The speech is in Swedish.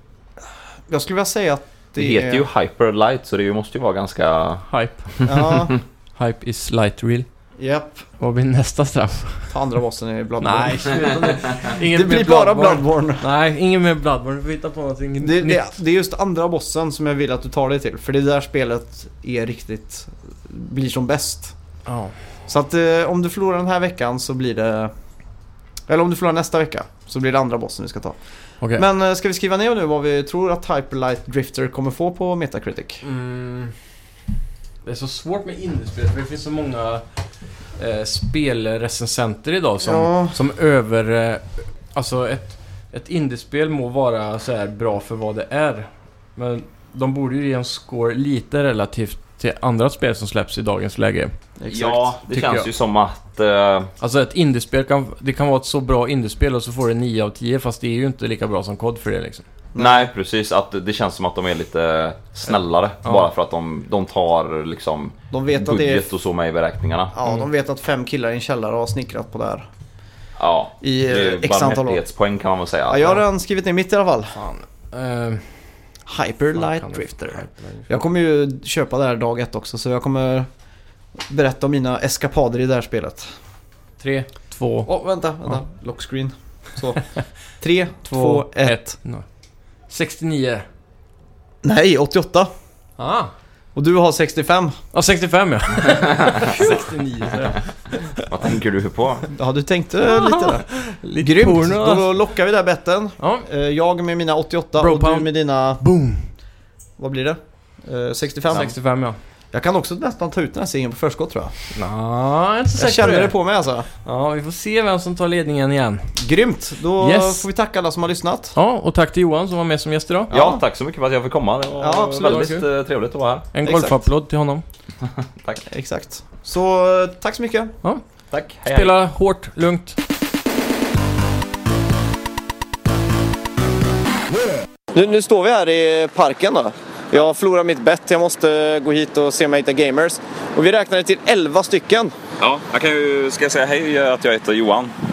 Jag skulle vilja säga att det, Det heter är... ju Hyperlight så det måste ju vara ganska... Hype. Ja, Hype is light real. japp. Vad blir nästa straff? Ta andra bossen i Bloodborne. Inget Det mer blir bara Bloodborne. Nej, ingen mer Bloodborne. Vi får hitta på någonting Det, nytt. det, det är just andra bossen som jag vill att du tar dig till. För det är där spelet är riktigt... Blir som bäst. Ja. Så att eh, om du förlorar den här veckan så blir det... Eller om du förlorar nästa vecka så blir det andra bossen vi ska ta. Okej. Men eh, ska vi skriva ner nu vad vi tror att Hyperlight Drifter kommer få på Metacritic? Mm. Det är så svårt med indiespel för det finns så många eh, spelrecensenter idag som, Ja. som över... Eh, alltså ett, ett indiespel må vara så här bra för vad det är. Men de borde ju ge en score lite relativt till andra spel som släpps i dagens läge. Ja, det tycker känns jag. ju som att... eh, Alltså ett indiespel kan, det kan vara ett så bra indiespel och så får det 9 av 10 fast det är ju inte lika bra som kod för det liksom. Nej precis, att det känns som att de är lite snällare Ja. bara för att de, de tar liksom De vet att det är... budget och så med i beräkningarna. Ja, de vet att fem killar i en källare har snickrat på det här. Ja, I det eh, är x antal år. barmhärtighetspoäng kan man väl säga. Ja, jag har redan skrivit ner mitt i alla fall. Fan. Eh, vad kan Hyperlight det- Drifter. Jag kommer ju köpa det här dag ett också så jag kommer berätta om mina eskapader i det här spelet. Tre, två. Åh, vänta, vänta. Ja. Lockscreen. Så. 3, 2, 1. No. 69. Nej, 88. Ah. Och du har 65. Ja, 65 ja. 69 så ja. Vad tänker du på? Ja, du tänkte lite där. Lite Grymt! porno. Då lockar vi där betten. Ja. Eh, Jag med mina 88 Bro och du pound. med dina... Boom! Vad blir det? Eh, 65? 65 ja. Jag kan också nästan ta ut den här singeln på förskott tror jag. Nå, jag är inte så Jag säker på känner det. det på mig alltså. Ja, vi får se vem som tar ledningen igen. Grymt! Då Yes. får vi tacka alla som har lyssnat. Ja, och tack till Johan som var med som gäst idag. Ja, tack så mycket för att jag fick komma. Det var Ja, absolut. väldigt eh, trevligt att vara här. En Exakt. golfapplåd till honom. Tack. Exakt. Så eh, tack så mycket. Tack. Hej, hej. Spela hårt, lugnt. Nu, nu står vi här i parken då. Jag förlorar mitt bett, jag måste gå hit och se om jag hittar gamers. Och vi räknade till 11 stycken. Ja, jag kan ju, ska jag säga hej eh, att jag heter Johan?